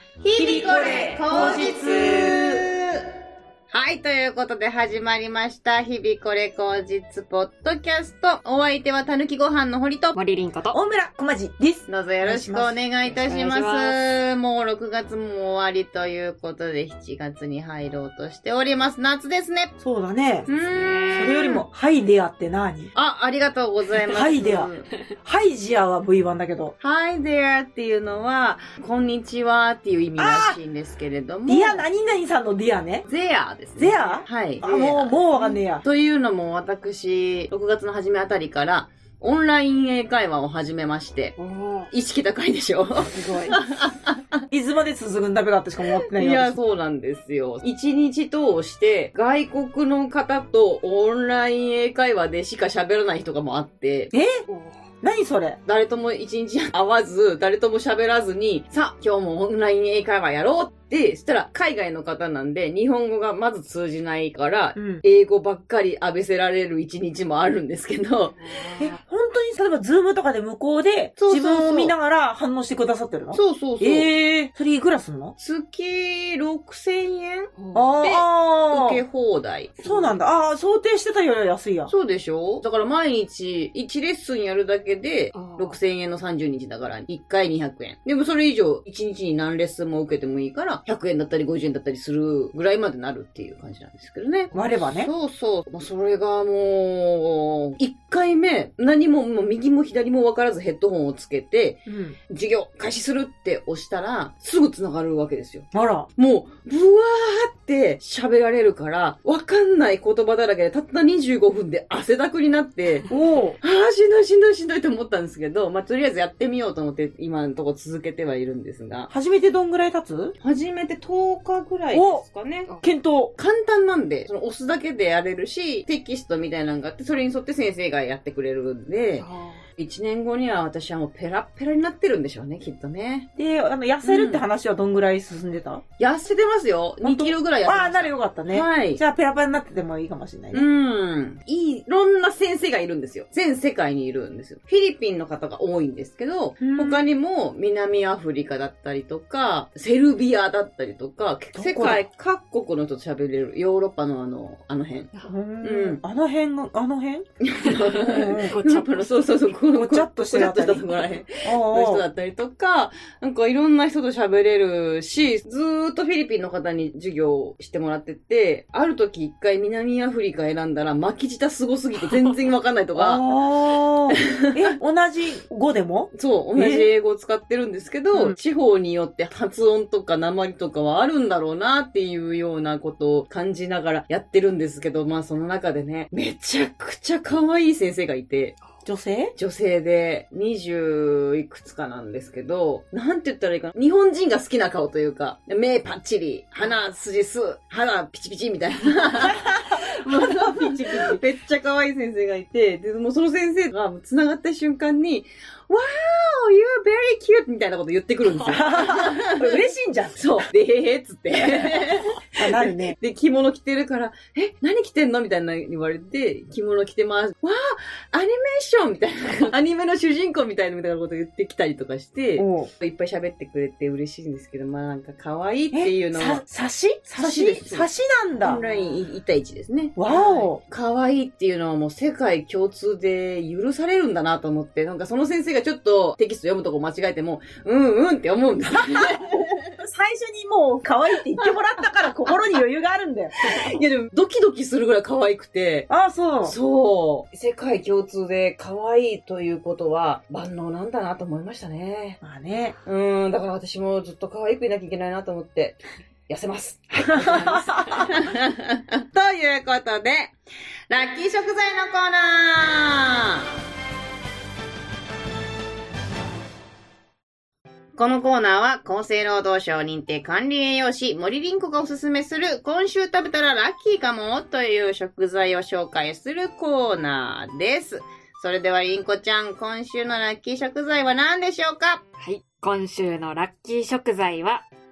ぞれ口実はい、ということで始まりました。日々これ口実ポッドキャスト。お相手はたぬきご飯の堀と。森凛子と。大村小まじです。どうぞよろしくお願いいたします。お願もう6月も終わりということで、7月に入ろうとしております。夏ですね。そうだね。うーん。それよりも、ハイデアって何あ、ありがとうございます。はいではハイジアは V1 だけど、 Hi there っていうのは、こんにちはっていう意味らしいんですけれども。ディア何々さんのディアね。ゼアですね。ゼアはい。あ、もう、もうわかんねえや。というのも私、6月の初めあたりから、オンライン英会話を始めまして、おー意識高いでしょ すごい。いつまで続くんだべかってしか思ってないいよ。や、私そうなんですよ。一日通して、外国の方とオンライン英会話でしか喋らない人がもうあって、おー何それ誰とも一日会わず、誰とも喋らずに、さあ、今日もオンライン英会話やろうって、したら、海外の方なんで、日本語がまず通じないから、うん。英語ばっかり浴びせられる一日もあるんですけど、え、本当に例えば、ズームとかで向こうで、そうそうそう自分を見ながら反応してくださってるのそうそうそう。ええー、それいくらすんの月6000円あ受けあ。放題。そうなんだ。ああー、想定してたよりは安いや。そうでしょだから毎日1レッスンやるだけであー6000円の30日だから1回200円。でもそれ以上1日に何レッスンも受けてもいいから100円だったり50円だったりするぐらいまでなるっていう感じなんですけどね。割ればね。そうそう。もうそれがもう、1回目何ももう右も左も分からずヘッドホンをつけてうん。授業開始するって押したらすぐ繋がるわけですよ。あら。もう、ブワーって喋られるから、わかんない言葉だらけで、たった25分で汗だくになって、おお。ああ、しんどいしんどいしんどいと思ったんですけど、まあ、とりあえずやってみようと思って、今のとこ続けてはいるんですが、初めてどんぐらい経つ初めて10日ぐらいですかね。検討。簡単なんで、その押すだけでやれるし、テキストみたいなのがあって、それに沿って先生がやってくれるんで、あ1年後には私はもうペラッペラになってるんでしょうね、きっとね。で、あの、痩せるって話はどんぐらい進んでた、痩せてますよ。2本当キロぐらい痩せてます。ああ、ならよかったね。はい。じゃあ、ペラペラになっててもいいかもしれないね。うん。いい、いろんな先生がいるんですよ。全世界にいるんですよ。フィリピンの方が多いんですけど、うん他にも南アフリカだったりとか、セルビアだったりとか、どこだ世界各国の人と喋れる。ヨーロッパのあの、あの 辺。ううんん。あの辺の、あの 辺ヨーこっーちロッパのそうそうそう、このごちゃっとしてるご あちゃたっとりしたところらへんのお人うおだうったりとか、なんかいろんな人と喋れるし、ずーっとフィリピンの方に授業をしてもらってて、ある時一回南アフリカ選んだら巻き舌すごす ぎて全然わかんないとか、あーえ、同じ語でもそう、同じ英語を使ってるんですけど、えうん地方によって発音とか鉛とかはあるんだろうなっていうようなことを感じながらやってるんですけど、まあその中でね、めちゃくちゃ可愛い先生がいて、女 性女性で20いくつかなんですけど、なんて言ったらいいかな。日本人が好きな顔というか、目パッチリ、鼻筋す、肌ピチピチみたいな。鼻ピチピチ。めっちゃ可愛い先生がいて、で、もうその先生が繋がった瞬間に、Wow, you're very cute! みたいなこと言ってくるんですよ。嬉しいんじゃん。そう。で、へへっつって。あなる ね。で、着物着てるから、え、何着てんのみたいな言われて、着物着てます。わあ、アニメーションみたいな。アニメの主人公みたいなみたいなこと言ってきたりとかして、おういっぱい喋ってくれて嬉しいんですけど、まあなんか可愛いっていうえ、のさは、、刺し差刺ししです刺しなんオだン。ライン1対1ですね。わお。可愛いっていうのはもう世界共通で許されるんだなと思って、なんかその先生がちょっとテキスト読むとこ間違えても、うんうんって思うん ですよ最初にもう、可愛いって言ってもらったから心に余裕があるんだよ。いやでもドキドキするぐらい可愛くて、ああ、そう。そう。世界共通で可愛いということは万能なんだなと思いましたね。まあね。うん、だから私もずっと可愛くいなきゃいけないなと思って、痩せます。 ということで、ラッキー食材のコーナーこのコーナーは厚生労働省認定管理栄養士森凛子がおすすめする今週食べたらラッキーかもという食材を紹介するコーナーです。それでは凛子ちゃん、今週のラッキー食材は何でしょうかはい。今週のラッキー食材は、